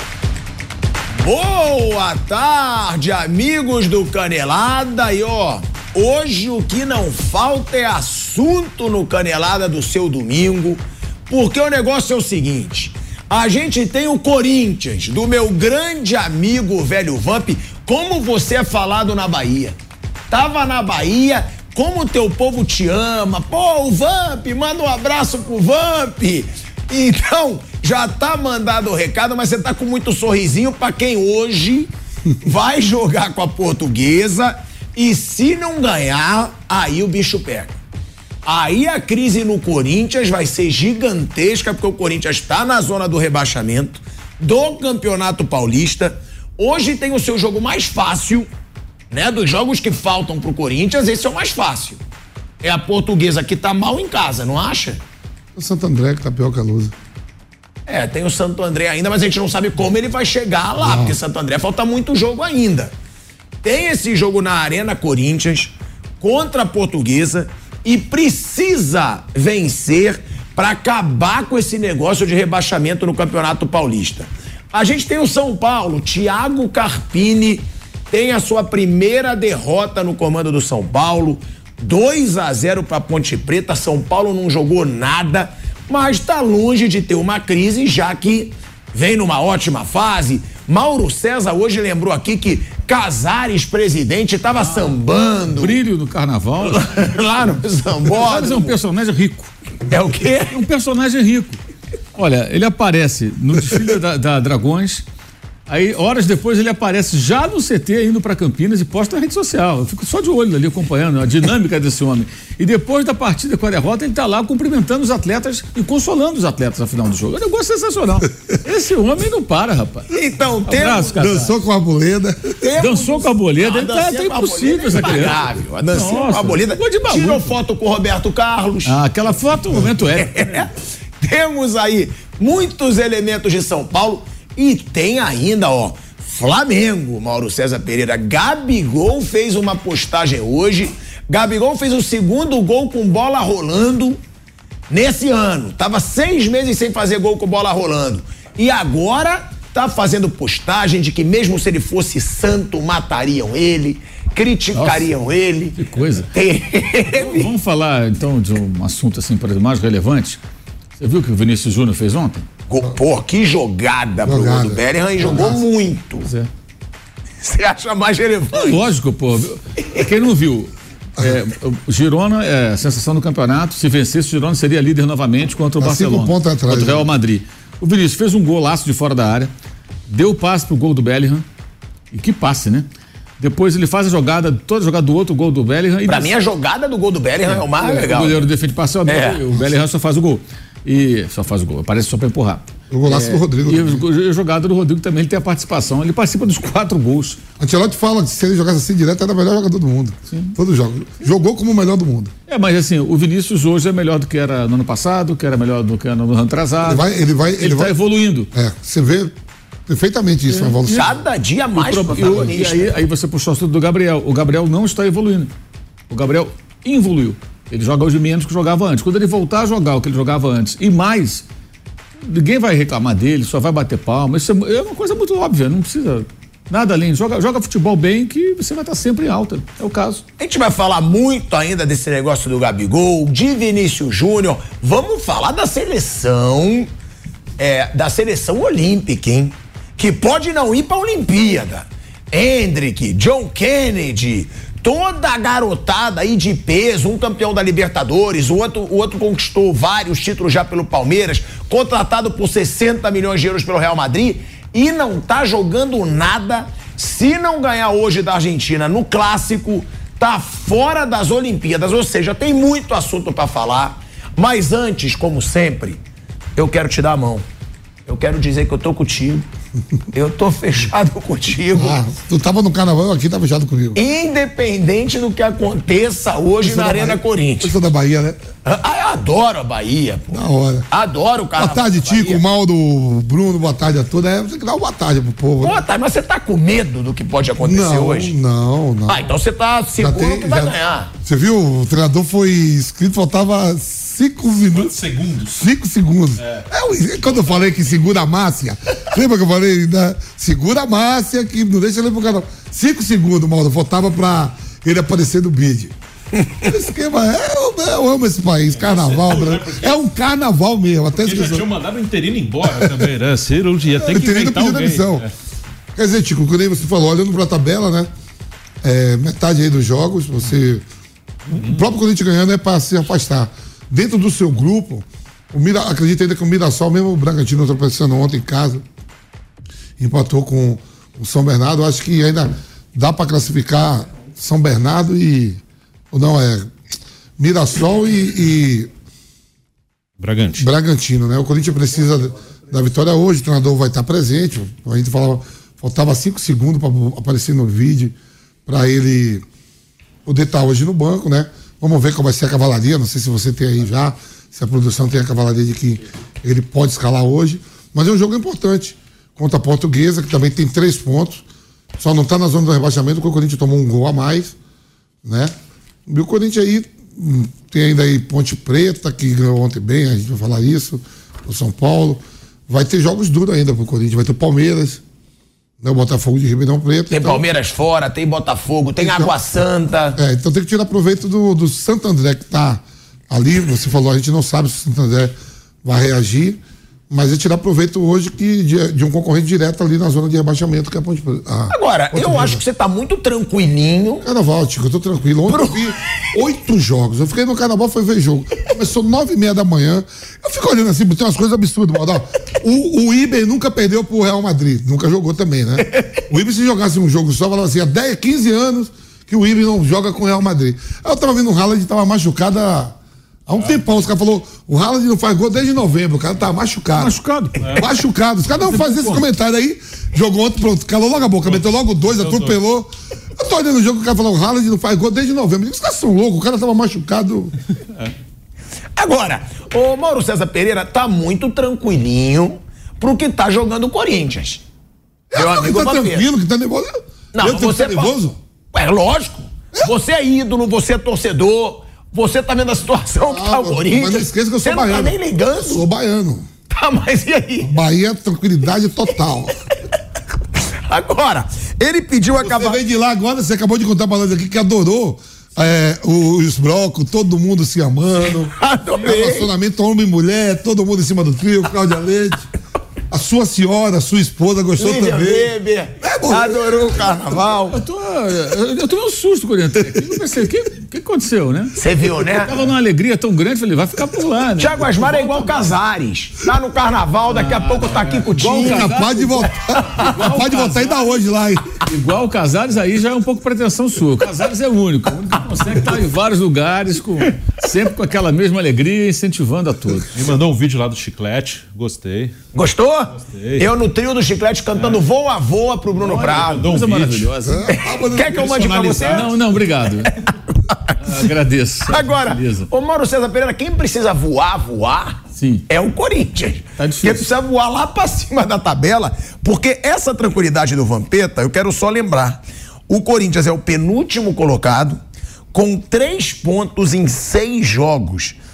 Boa tarde, amigos do Canelada. E ó, hoje o que não falta é assunto no Canelada do seu domingo, porque o negócio é o seguinte: a gente tem o Corinthians, do meu grande amigo velho Vamp, como você é falado na Bahia. Tava na Bahia, como o teu povo te ama. Pô, o Vamp, manda um abraço pro Vamp. Então, já tá mandado o recado, mas você tá com muito sorrisinho para quem hoje vai jogar com a portuguesa e se não ganhar, aí o bicho pega. Aí a crise no Corinthians vai ser gigantesca, porque o Corinthians está na zona do rebaixamento do Campeonato Paulista. Hoje tem o seu jogo mais fácil, né? Dos jogos que faltam pro Corinthians, esse é o mais fácil. É a portuguesa que tá mal em casa, não acha? O Santo André que tá pior que a Lusa. É, tem o Santo André ainda, mas a gente não sabe como ele vai chegar lá, Não. porque Santo André falta muito jogo ainda. Tem esse jogo na Arena Corinthians contra a Portuguesa e precisa vencer para acabar com esse negócio de rebaixamento no Campeonato Paulista. A gente tem o São Paulo, Thiago Carpini tem a sua primeira derrota no comando do São Paulo. 2 a 0 para Ponte Preta. São Paulo não jogou nada, mas está longe de ter uma crise, já que vem numa ótima fase. Mauro César hoje lembrou aqui que Casares, presidente, estava sambando Brilho do carnaval. lá no Casares é um Sambódromo. personagem rico. É o quê? É um personagem rico. Olha, ele aparece no desfile da, da Dragões. Aí, horas depois, ele aparece já no CT, indo para Campinas e posta na rede social. Eu fico só de olho ali acompanhando a dinâmica desse homem. E depois da partida com a derrota, ele tá lá cumprimentando os atletas e consolando os atletas ao final do jogo. É um negócio sensacional. Esse homem não para, rapaz. Então, cara. Dançou com a boleda. temos- Dançou com a boleda, Ah, ele tá, tá impossível essa é criança. A dancinha com a boleda. baú. Tirou foto com o Roberto Carlos. Ah, aquela foto, momento é. É. Temos aí muitos elementos de São Paulo e tem ainda, ó, Flamengo, Mauro César Pereira. Gabigol fez uma postagem hoje. Gabigol fez o segundo gol com bola rolando nesse ano. Tava seis meses sem fazer gol com bola rolando. E agora tá fazendo postagem de que mesmo se ele fosse santo, matariam ele, criticariam ele. Que coisa. Teve- Vamos falar então de um assunto assim, exemplo, mais relevante. Você viu o que o Vinícius Júnior fez ontem? Gol- Pô, que jogada, pro Jogada. gol do Bellingham e jogou muito. Pois é. Você acha mais relevante? Lógico, pô. Quem não viu, é, Girona é a sensação do campeonato. Se vencesse, o Girona seria líder novamente contra o Tá cinco Barcelona. pontos atrás, contra o Real né? Madrid. O Vinícius fez um golaço de fora da área, deu o passe pro gol do Bellingham. E que passe, né? Depois ele faz a jogada, toda a jogada do outro gol do Bellingham. E Pra mim, a jogada do gol do Bellingham é o mais legal. O goleiro defende parcialmente, É. o Bellingham só faz o gol. E só faz o gol, parece só pra empurrar. O golaço do Rodrigo. E o- a jogada do Rodrigo também, ele tem a participação. Ele participa dos quatro gols. Ancelotti fala que se ele jogasse assim direto, era o melhor jogador do mundo. Todo jogo. Jogou como o melhor do mundo. É, mas assim, o Vinícius hoje é melhor do que era no ano passado, que era melhor do que era no ano atrasado. Ele vai, ele vai, ele, Ele tá vai. evoluindo. É, você vê perfeitamente isso na evolução. Cada dia mais O pro- e, e aí, aí você puxou o assunto do Gabriel. O Gabriel não está evoluindo. O Gabriel evoluiu. Ele joga hoje menos que jogava antes. Quando ele voltar a jogar o que ele jogava antes e mais, ninguém vai reclamar dele, só vai bater palma. Isso é, é uma coisa muito óbvia, não precisa nada além. Joga, joga futebol bem que você vai estar sempre em alta. É o caso. A gente vai falar muito ainda desse negócio do Gabigol, de Vinícius Júnior. Vamos falar da seleção, é, da seleção olímpica, hein? Que pode não ir pra Olimpíada. Hendrick, John Kennedy, toda a garotada aí de peso, um campeão da Libertadores, o outro, o outro conquistou vários títulos já pelo Palmeiras, contratado por 60 milhões de euros pelo Real Madrid e não tá jogando nada. Se não ganhar hoje da Argentina no clássico, tá fora das Olimpíadas, ou seja, tem muito assunto pra falar. Mas antes, como sempre, eu quero te dar a mão. Eu quero dizer que eu tô contigo. Eu tô fechado contigo. Ah, tu tava no carnaval, aqui tá fechado comigo. Independente do que aconteça hoje na da Arena. Corinthians. Eu sou da Bahia, né? Ah, eu adoro a Bahia, pô. Da hora. Adoro o Boa carnaval. tarde, da Bahia. Tico, Mauro, Bruno, boa tarde a todos. É, você que dar uma boa tarde pro povo. né? Pô, tá, mas você tá com medo do que pode acontecer Não, hoje? não, não. Ah, então você tá seguro tem- que vai já- ganhar. Você viu? O treinador foi inscrito, faltava cinco minutos. segundos? Cinco segundos. É. o- quando eu falei que segura a Márcia, lembra que eu falei? Né? Segura a Márcia, que não deixa ele pro canal. Cinco segundos, Mauro, faltava pra ele aparecer no vídeo. O esquema é, eu, eu amo esse país, carnaval, né? é um carnaval mesmo, até Porque já esqueci. tinham mandado o interino embora também, né? Cirurgia, tem que Interino inventar alguém. demissão. É. Quer dizer, Tico, quando você falou, olhando pra tabela, né? é, metade aí dos jogos, você. O próprio Corinthians ganhando é para se afastar. Dentro do seu grupo, o Mira, acredito ainda que o Mirassol, mesmo o Bragantino tropeçando ontem em casa, empatou com o São Bernardo. Acho que ainda dá para classificar São Bernardo e. Ou não, é. Mirassol e- e Bragantino. Bragantino, né? O Corinthians precisa da vitória hoje, o treinador vai estar presente. A gente falava, faltava cinco segundos para aparecer no vídeo para ele poder estar hoje no banco, né? Vamos ver qual vai ser a cavalaria. Não sei se você tem aí já, se a produção tem a cavalaria de que ele pode escalar hoje. Mas é um jogo importante contra a Portuguesa, que também tem três pontos. Só não está na zona do rebaixamento porque o Corinthians tomou um gol a mais, né? E o Corinthians aí hum, tem ainda aí Ponte Preta, que ganhou ontem bem, a gente vai falar isso, o São Paulo. Vai ter jogos duros ainda pro Corinthians, vai ter o Palmeiras, né? o Botafogo de Ribeirão Preto. Tem então- Palmeiras fora, tem Botafogo, tem Então- Água Santa. É, então tem que tirar proveito do, do Santo André que tá ali. Você falou, a gente não sabe se o Santo André vai reagir, mas é tirar proveito hoje que, de, de um concorrente direto ali na zona de rebaixamento, que é a Ponte Preta. a Agora, Ponte eu acho que você tá muito tranquilinho. Carnaval, Tico, eu tô tranquilo. Ontem eu vi oito jogos. Eu fiquei no carnaval, foi ver jogo. Começou nove e meia da manhã. Eu fico olhando assim, tem umas coisas absurdas. O, o Iber nunca perdeu pro Real Madrid. Nunca jogou também, né? O Iber, se jogasse um jogo só, falava assim, há 10, 15 anos que o Iber não joga com o Real Madrid. Aí eu tava vendo o Haaland tava machucado há, um tempão. Os caras falaram, o Haaland não faz gol desde novembro. O cara tava machucado. Machucado. Machucado. Os caras não fazem esse comentário aí. Jogou ontem, pronto, calou logo a boca, meteu logo dois, atropelou. Eu tô olhando o jogo, o cara falou, o Haaland não faz gol desde novembro. Os caras são loucos, o cara tava machucado. Agora, o Mauro César Pereira tá muito tranquilinho pro que tá jogando o Corinthians. Meu que amigo tá Vampiro. tranquilo, que tá nervoso. Não, eu tenho que você estar nervoso? É lógico. Você é ídolo, você é torcedor, você tá vendo a situação que tá Ah, o Corinthians. mas não esqueça que eu sou você baiano. não tá nem ligando. Sou baiano. Tá, mas e aí? Bahia, tranquilidade total. Agora, ele pediu a Você veio de lá agora, você acabou de contar pra nós aqui que adorou é, os blocos, todo mundo se amando. Adorei. Relacionamento homem e mulher, todo mundo em cima do trio, Cláudia Leite. A sua senhora, a sua esposa gostou Lilian também. Weber, bom. adorou o carnaval. Eu tô, eu, eu tomei um susto quando eu entrei aqui. Eu pensei, o que, que aconteceu, né? Você viu, né? Tava numa alegria tão grande, falei, vai ficar por lá, né? Tiago Asmar é igual Casares. Tá no carnaval, daqui a pouco tá aqui com o time. Capaz de voltar. Capaz de voltar ainda hoje lá, hein? Igual o Casares aí já é um pouco pretensão sua. O Casares é o único. O único que consegue estar em vários lugares, com, sempre com aquela mesma alegria, incentivando a todos. Me mandou um vídeo lá do chiclete, gostei. Gostou? Eu no trio do chiclete cantando voa voa pro Bruno Prado. um Coisa maravilhosa. Quer que eu mande pra você? Não, não, obrigado. Agradeço. Agora, ô Mauro César Pereira, quem precisa voar, voar, Sim. é o Corinthians. Tá difícil. Que precisa voar lá pra cima da tabela, porque essa tranquilidade do Vampeta, eu quero só lembrar, o Corinthians é o penúltimo colocado, com três pontos em seis jogos,